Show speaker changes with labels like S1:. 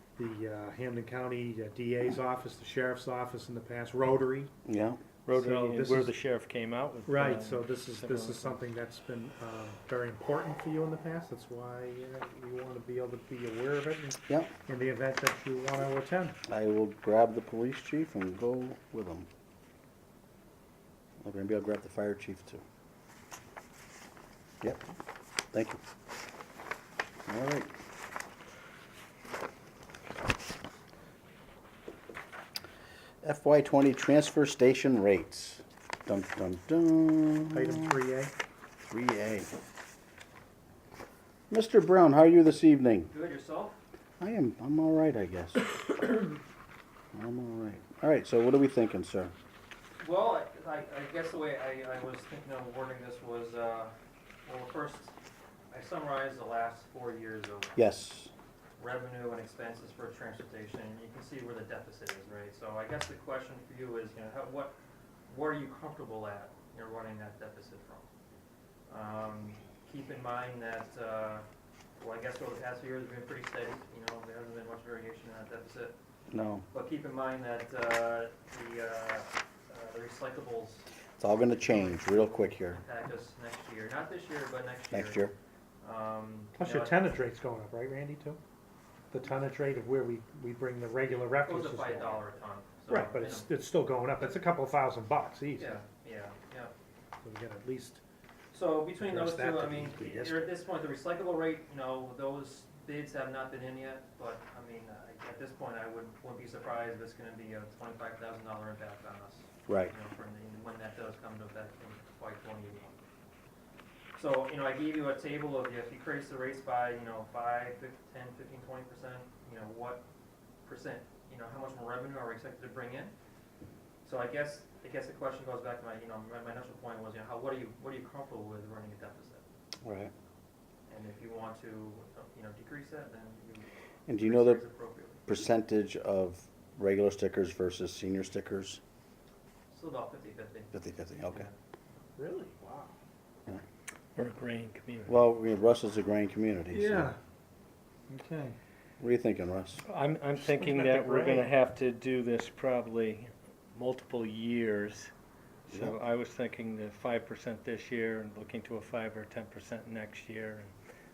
S1: the uh, Hampton County uh, DA's office, the sheriff's office in the past, Rotary.
S2: yeah.
S1: So
S3: Rotary,
S1: this
S3: where
S1: is-
S3: the sheriff came out with.
S1: Right,
S2: uh,
S3: um,
S1: so this is, this
S3: similar-
S1: is something that's been um, very important for you in the past, that's why uh, you want to be able to be aware of it in-
S2: Yeah,
S1: in the event that you want to attend.
S2: I will grab the police chief and go with him. Or maybe I'll grab the fire chief too. Yep, thank you. All right. FY twenty transfer station rates. Dum, dum, dum.
S1: Item three A,
S2: Three A. Mr. Brown, how are you this evening?
S4: Good yourself?
S2: I am, I'm all right, I guess. I'm all right. All right, so what are we thinking, sir?
S4: Well, I, I I guess the way I, I was thinking of wording this was, uh, well, first, I summarized the last four years of
S2: Yes,
S4: revenue and expenses for transportation, and you can see where the deficit is, right? So I guess the question for you is, you know, how, what, what are you comfortable at, you're running that deficit from? Um, keep in mind that, uh, well, I guess over the past few years, it's been pretty steady, you know, there hasn't been much variation in that deficit.
S2: no,
S4: But keep in mind that, uh, the, uh, uh, the recyclables
S2: it's all gonna change real quick here,
S4: impact us next year, not this year, but next year.
S2: next year.
S4: Um,
S1: plus
S4: you
S1: your
S4: know,
S1: tonnage rate's going up, right, Randy, too? The tonnage rate of where we, we bring the regular
S4: It
S1: refuse
S4: was
S1: is
S4: a
S1: going
S4: five
S1: up.
S4: dollar a ton. so,
S1: Right, but
S4: you
S1: it's,
S4: know,
S1: it's still going up, it's a couple thousand bucks easy,
S4: Yeah, yeah, yeah.
S1: so we got at least,
S4: So between
S1: Address
S4: those two,
S1: that to
S4: I
S1: the-
S4: mean,
S1: the
S4: you're at this point, the recyclable rate, you know, those bids have not been in yet, but, I mean, I- at this point, I wouldn't, wouldn't be surprised if it's gonna be a twenty-five thousand dollar impact on us.
S2: Right,
S4: you know, for the- when that does come to effect in FY twenty-one. So, you know, I gave you a table of if you increase the rates by, you know, five, fif- ten, fifteen, twenty percent, you know, what percent, you know, how much more revenue are we expected to bring in? So I guess, I guess the question goes back to my, you know, my, my initial point was, you know, how, what are you, what are you comfortable with running a deficit?
S2: right.
S4: And if you want to, you know, decrease that, then you.
S2: And do you know the
S4: decrease rates appropriately.
S2: percentage of regular stickers versus senior stickers?
S4: Still about fifty-fifty.
S2: Fifty-fifty, okay.
S1: really, wow.
S3: Or a grain community.
S2: Well, we- Russell's a growing community, so.
S1: Yeah, okay.
S2: What are you thinking, Russ?
S3: I'm, I'm thinking
S1: looking at
S3: that
S1: the
S3: we're gonna
S1: grain.
S3: have to do this probably multiple years. So
S2: Yep.
S3: I was thinking the five percent this year and looking to a five or ten percent next year and